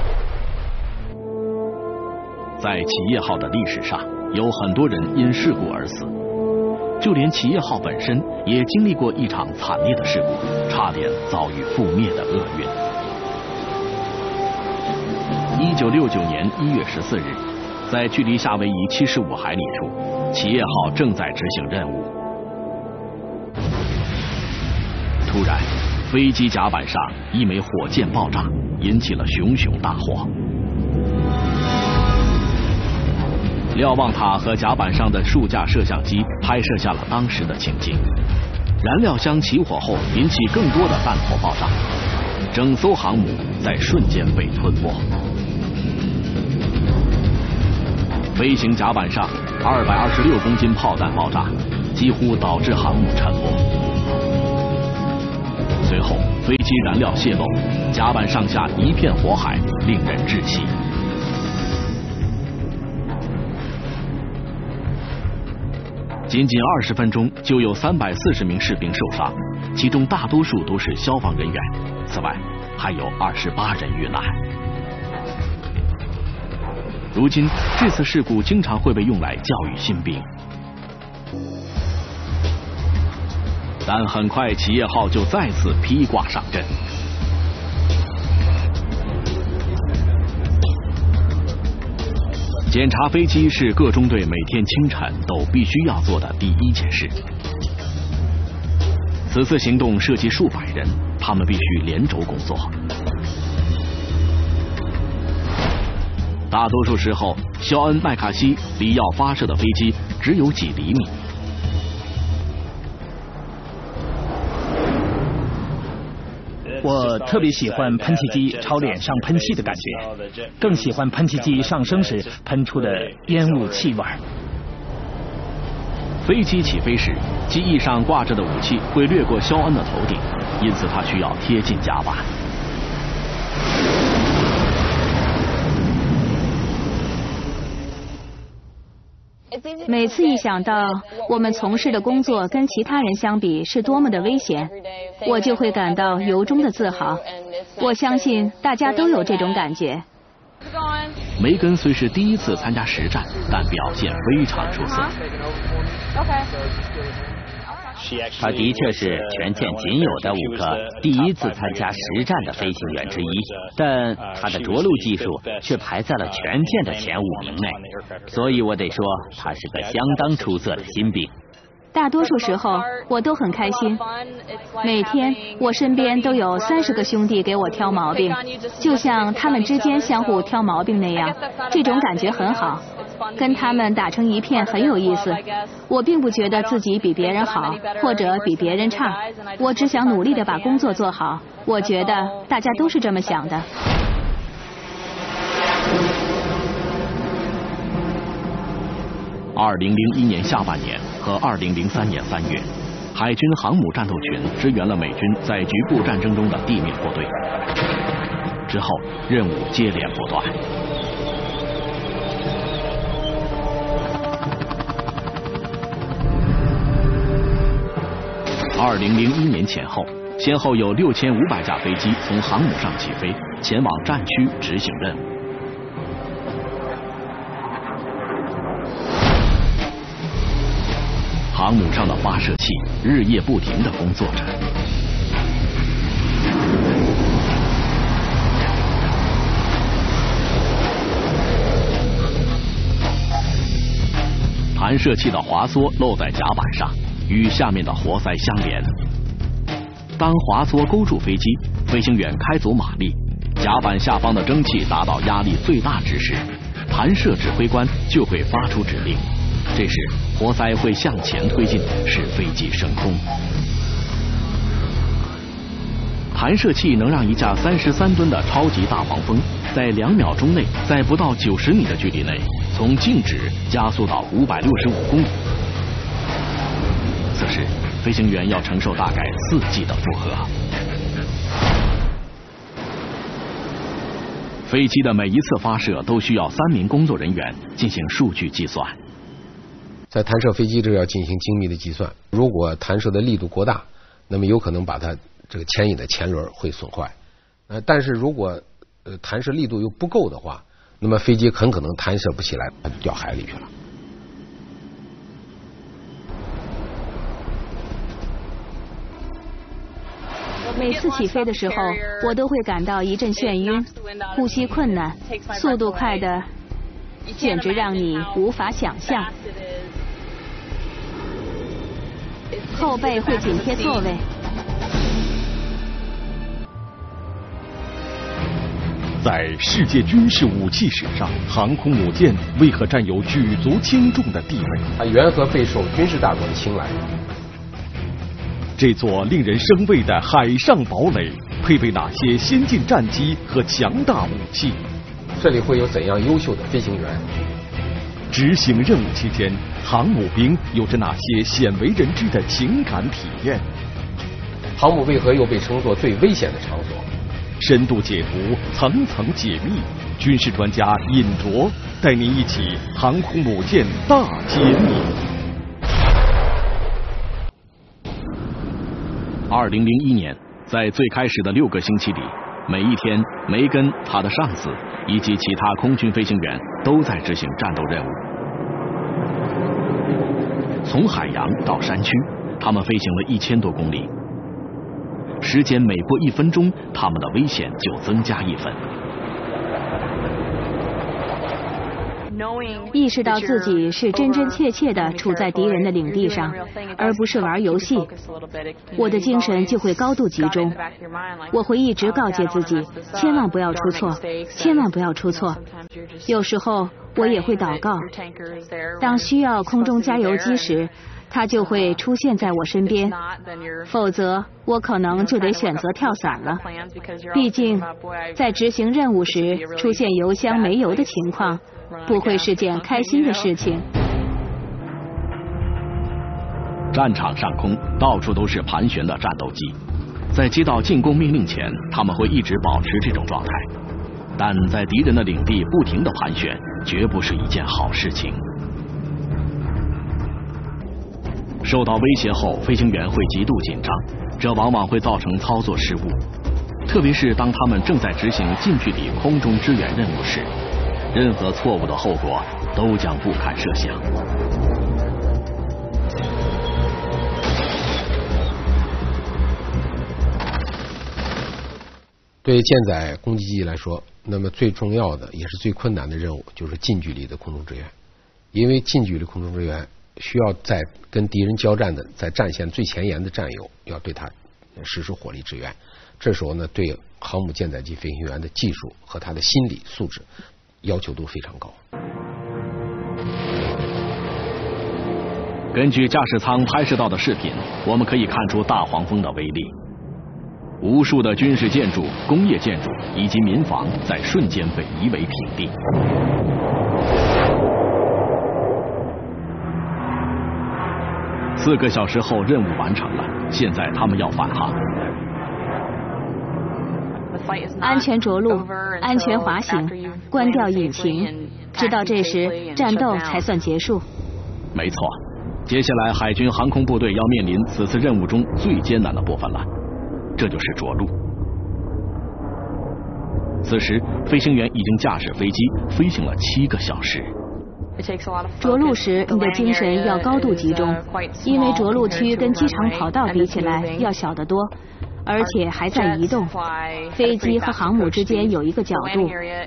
在企业号的历史上，有很多人因事故而死，就连企业号本身也经历过一场惨烈的事故，差点遭遇覆灭的厄运。一九六九年一月十四日。在距离夏威夷七十五海里处，企业号正在执行任务。突然，飞机甲板上一枚火箭爆炸，引起了熊熊大火。瞭望塔和甲板上的数架摄像机拍摄下了当时的情景。燃料箱起火后，引起更多的弹头爆炸，整艘航母在瞬间被吞没。飞行甲板上二百二十六公斤炮弹爆炸，几乎导致航母沉没。随后，飞机燃料泄漏，甲板上下一片火海，令人窒息。仅仅二十分钟，就有三百四十名士兵受伤，其中大多数都是消防人员。此外，还有二十八人遇难。如今，这次事故经常会被用来教育新兵，但很快，企业号就再次披挂上阵。检查飞机是各中队每天清晨都必须要做的第一件事。此次行动涉及数百人，他们必须连轴工作。大多数时候，肖恩·麦卡锡离要发射的飞机只有几厘米。我特别喜欢喷气机朝脸上喷气的感觉，更喜欢喷气机上升时喷出的烟雾气味。飞机起飞时，机翼上挂着的武器会掠过肖恩的头顶，因此他需要贴近甲板。每次一想到我们从事的工作跟其他人相比是多么的危险，我就会感到由衷的自豪。我相信大家都有这种感觉。梅根虽是第一次参加实战，但表现非常出色。他的确是全舰仅有的五个第一次参加实战的飞行员之一，但他的着陆技术却排在了全舰的前五名内，所以我得说他是个相当出色的新兵。大多数时候我都很开心，每天我身边都有三十个兄弟给我挑毛病，就像他们之间相互挑毛病那样，这种感觉很好。跟他们打成一片很有意思。我并不觉得自己比别人好，或者比别人差。我只想努力的把工作做好。我觉得大家都是这么想的。二零零一年下半年和二零零三年三月，海军航母战斗群支援了美军在局部战争中的地面部队。之后任务接连不断。二零零一年前后，先后有六千五百架飞机从航母上起飞，前往战区执行任务。航母上的发射器日夜不停的工作着，弹射器的滑梭露在甲板上。与下面的活塞相连。当滑梭勾住飞机，飞行员开足马力，甲板下方的蒸汽达到压力最大值时，弹射指挥官就会发出指令。这时，活塞会向前推进，使飞机升空。弹射器能让一架三十三吨的超级大黄蜂在两秒钟内，在不到九十米的距离内，从静止加速到五百六十五公里。此时，飞行员要承受大概四 G 的负荷。飞机的每一次发射都需要三名工作人员进行数据计算。在弹射飞机这要进行精密的计算，如果弹射的力度过大，那么有可能把它这个牵引的前轮会损坏。呃，但是如果呃弹射力度又不够的话，那么飞机很可能弹射不起来，掉海里去了。每次起飞的时候，我都会感到一阵眩晕，呼吸困难，速度快的简直让你无法想象。后背会紧贴座位。在世界军事武器史上航空母舰为何占有举足轻重的地位？它缘何备受军事大国的青睐。这座令人生畏的海上堡垒配备哪些先进战机和强大武器？这里会有怎样优秀的飞行员？执行任务期间，航母兵有着哪些鲜为人知的情感体验？航母为何又被称作最危险的场所？深度解读，层层解密，军事专家尹卓带您一起航空母舰大揭秘。二零零一年，在最开始的六个星期里，每一天，梅根、他的上司以及其他空军飞行员都在执行战斗任务。从海洋到山区，他们飞行了一千多公里。时间每过一分钟，他们的危险就增加一分。意识到自己是真真切切的处在敌人的领地上，而不是玩游戏，我的精神就会高度集中。我会一直告诫自己，千万不要出错，千万不要出错。有时候我也会祷告，当需要空中加油机时。他就会出现在我身边，否则我可能就得选择跳伞了。毕竟，在执行任务时出现油箱没油的情况，不会是件开心的事情。战场上空到处都是盘旋的战斗机，在接到进攻命令前，他们会一直保持这种状态。但在敌人的领地不停的盘旋，绝不是一件好事情。受到威胁后，飞行员会极度紧张，这往往会造成操作失误。特别是当他们正在执行近距离空中支援任务时，任何错误的后果都将不堪设想。对舰载攻击机来说，那么最重要的也是最困难的任务就是近距离的空中支援，因为近距离空中支援。需要在跟敌人交战的，在战线最前沿的战友，要对他实施火力支援。这时候呢，对航母舰载机飞行员的技术和他的心理素质要求都非常高。根据驾驶舱拍摄到的视频，我们可以看出大黄蜂的威力。无数的军事建筑、工业建筑以及民房在瞬间被夷为平地。四个小时后，任务完成了。现在他们要返航。安全着陆，安全滑行，关掉引擎，直到这时，战斗才算结束。没错，接下来海军航空部队要面临此次任务中最艰难的部分了，这就是着陆。此时，飞行员已经驾驶飞机飞行了七个小时。着陆时，你的精神要高度集中，因为着陆区跟机场跑道比起来要小得多，而且还在移动。飞机和航母之间有一个角度，